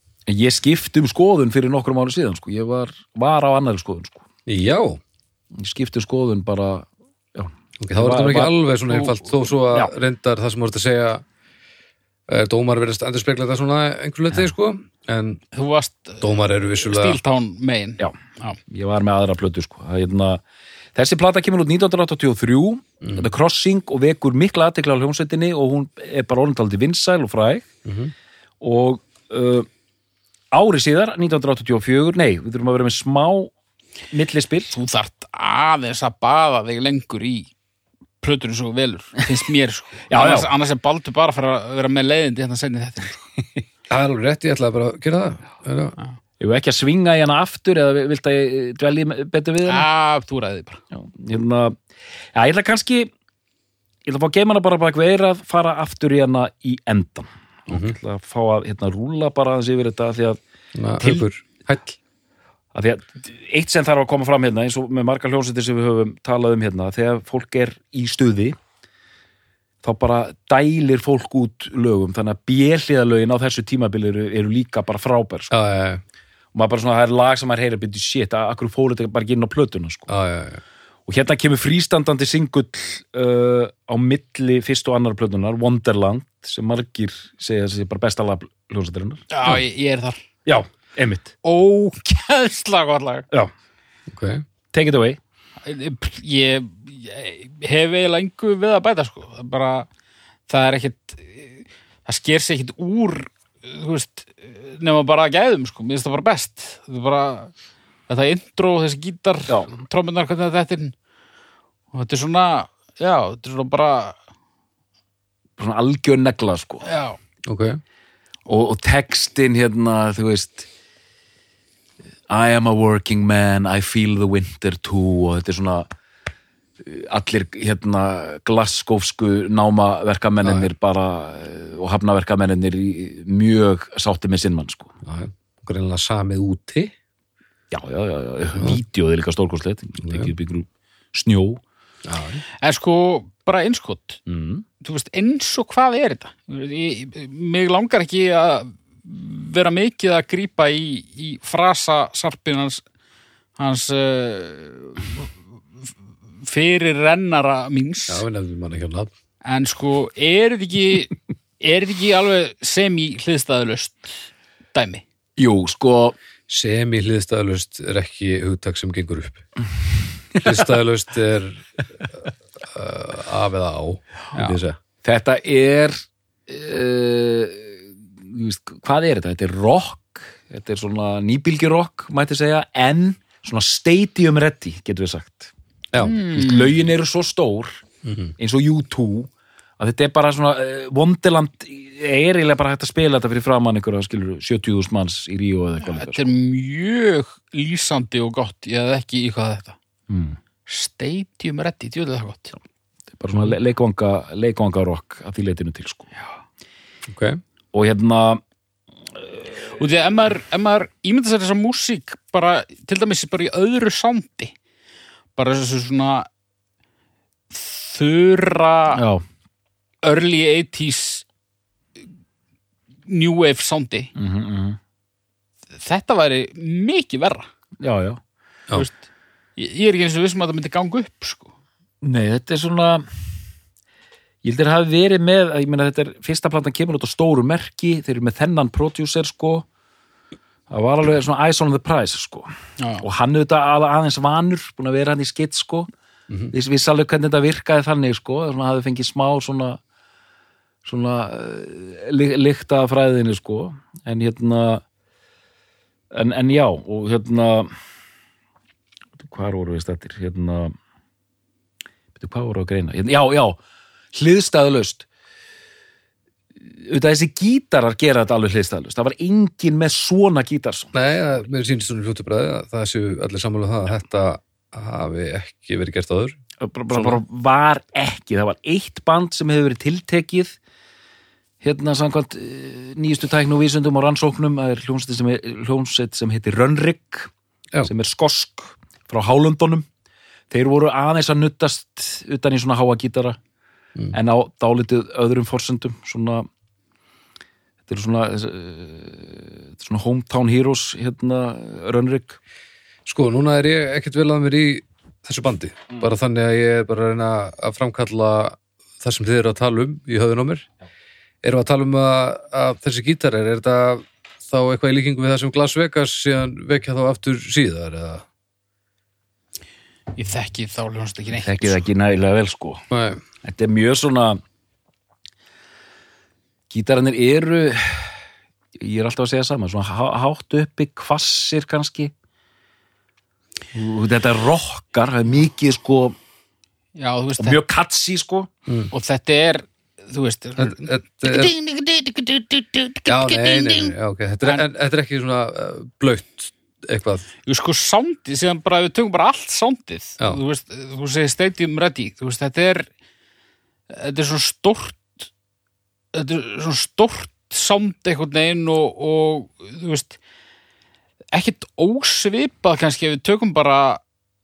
ég skipt um skoðun fyrir nokkrum ári síðan sko. ég var, var á annari skoðun sko. Já, ég skipt um skoðun bara já, ok, þá er þetta nú ekki Var- alveg svona einfalt þó svo að reyndar það sem voru að segja dómar verðist endur spekla þetta svona einhverju letið, sko, en þú varst dómar eru vissulega stíltán megin Já. Já. ég var með aðra plötu sko. Það er hérna, þessi plata kemur út 1983 þetta er crossing og vekur mikla aðtekla á hljómsveitinni og hún er bara orðindaldi vinsæl og fræg Mhm. og uh, ári síðar 1984, nei, við þurfum að vera með smá millispil þú þart aðeins að baða þig lengur í plötunum svo velur, finnst mér sko. Já, annars, já. annars er Baldur bara fyrir að vera með leiðindi hérna senni þetta sko. Það er alveg rétt, ég ætlaði bara að gera það. er- Ég vil ekki að svinga í hana aftur eða vilt að ég dvelji betur við hana? Já, þú ræði bara Já, hérna, já, ég ætla kannski ég ætla að fá að geima hana bara bak veira að fara aftur í hana í endan og ég ætla að fá að hérna, rúla bara aðeins yfir þetta því að, Svona, Til- Haukur, hæll. Að því að eitt sem þarf að koma fram hérna eins og með margar hljómsveitir sem við höfum talað um hérna þegar fólk er í stuði þá bara dælir fólk út lögum þannig að bjelliðalögin á þessu tímabili eru, eru líka bara frábær sko. Já, já, já, og maður bara svona, það er lag sem maður heyrir byrju shit, að akkur fóru þetta bara ekki inn á plötuna sko. já, já, já. og hérna kemur frístandandi singull uh, á milli fyrst og annar plötunar, Wonderland sem margir segja þessi bara besta lag hljómsættarinnar. Já, ég, ég er þar Já, einmitt. Ókæðslega gott lag Já, Ok. take it away. ég, ég hef eiginlega engu við að bæta sko. það bara, það er ekkit það sker sig ekkit úr þú veist, nema bara gæðum sko, mér finnst það bara best það er bara, þetta intro þessi gítar, trómmunar hvernig þetta er og þetta er svona já, þetta er svona bara Svona algjör negla, sko. já, Ok. Og, og textin hérna, þú veist I am a working man, I feel the winter too og þetta er svona allir hérna glasskófsku námaverkamennir bara uh, og hafnaverkamennir í- mjög sátti með sinnmann sko. Greinlega samið úti. Já, já, já, já. Vídeóð er líka stórkostlegt, ekki upp ykkur snjó. Já, en sko bara einskott Mm. þú veist, eins og hvað er þetta ég, mig langar ekki að vera mikið að grípa í, í frasa sarpin hans hans uh, fyrir rennara míns já, við nefnum hann ekki á nafn. en sko, er þetta ekki er þetta ekki alveg semi hliðstæðulöst dæmi Jú, sko, Semi hliðstæðalust er ekki hugtak sem gengur upp. Hliðstæðalust er uh, af eða á, segja. þetta er uh, þú veist, hvað er þetta? Þetta er rock þetta er svona nýbylgjurrock mætti segja, en svona stadium ready, getur við sagt. Já, Þú veist, lögin eru svo stór eins og U2 að þetta er bara svona uh, Wonderland er eiginlega bara hægt að spila þetta fyrir framann einhverja skilur 70.000 manns í Ríó eða eitthvað þetta er mjög lýsandi og gott. Ég hef ekki hvað þetta. Mm. Stadium Ready, djúlega það gott. Þetta er bara svona le- leikvanga, leikvanga rock að því leitinu til sko. Ok. Og hérna og því að ef maður, ímynda sér þessa músík bara, til dæmis bara í öðru sándi bara þessu svona þurra já, early 80s new wave sándi mm -hmm, þetta væri mikið verra já, já Já. Veist, ég, ég er ekki eins og vissum að það myndi ganga upp sko. Nei, þetta er svona ég heldur að hafi verið með að ég meina þetta er, fyrsta plantan kemur út á stóru merki þeir eru með þennan producer sko það var alveg svona eyes on the prize sko Já. og hann auðvitað að, aðeins vanur búin að vera hann í skitt sko mm -hmm. við alveg hvernig þetta virkaði þannig sko svona hafi fengið smá svona svona uh, líkta af fræðinu sko en hérna en, en já og hérna hvað voru við stættir hérna Bíddu, hvað voru að greina? Hérna, Já, já, hliðstæðulaust. Auðvitað þessi gítarar gera þetta alveg hliðstæðulaust. Það var engin með svona gítarsson Nei, að- mér sýnist svona fljótu bræði að það séu allir sammála um það að þetta hafi ekki verið gert áður. bara, bara, bara var ekki, það var eitt band sem hefur verið tiltekið hérna samkvæmt eh, nýjustu tæknu vísundum og rannsóknum. Það er hljómsveit sem, hljómsveit sem heitir Rönnrygg Já. sem er skosk frá Hálundunum þeir voru aðeins að nuttast utan í svona háa gítara Mm. en á dálítið öðrum forsendum svona þetta er svona er svona hometown heroes hérna Rönnrygg Sko, núna er ég ekkert vel að mér í þessu bandi. Bara þannig að ég er bara að reyna að framkalla það sem þið eru að tala um í höfðun á mér. Erum við að tala um að, að þessi gítarar, er þetta þá eitthvað í líkingu við það sem Las Vegas síðan vekja þá aftur síðar eða? ég þekki þá hljónast ekki neitt þekkið það ekki nægilega vel sko Nei, Þetta er mjög svona Gítararnir eru ég er alltaf að segja sama svona há- hátt uppi, kvassir kannski. Og þetta rockar það er mikið sko Já, þú veist, og mjög katsi sko. Og þetta er þú veist Þetta er, er, er ekki svona uh, blöytt eitthvað. Jú, sko, soundið, síðan bara við tökum bara allt soundið, Já. þú veist, þú segir stadium ready, þú veist, þetta er þetta er svo stórt þetta er svo stórt sound einhvern veginn og, og þú veist ekkert ósvipað kannski ef við tökum bara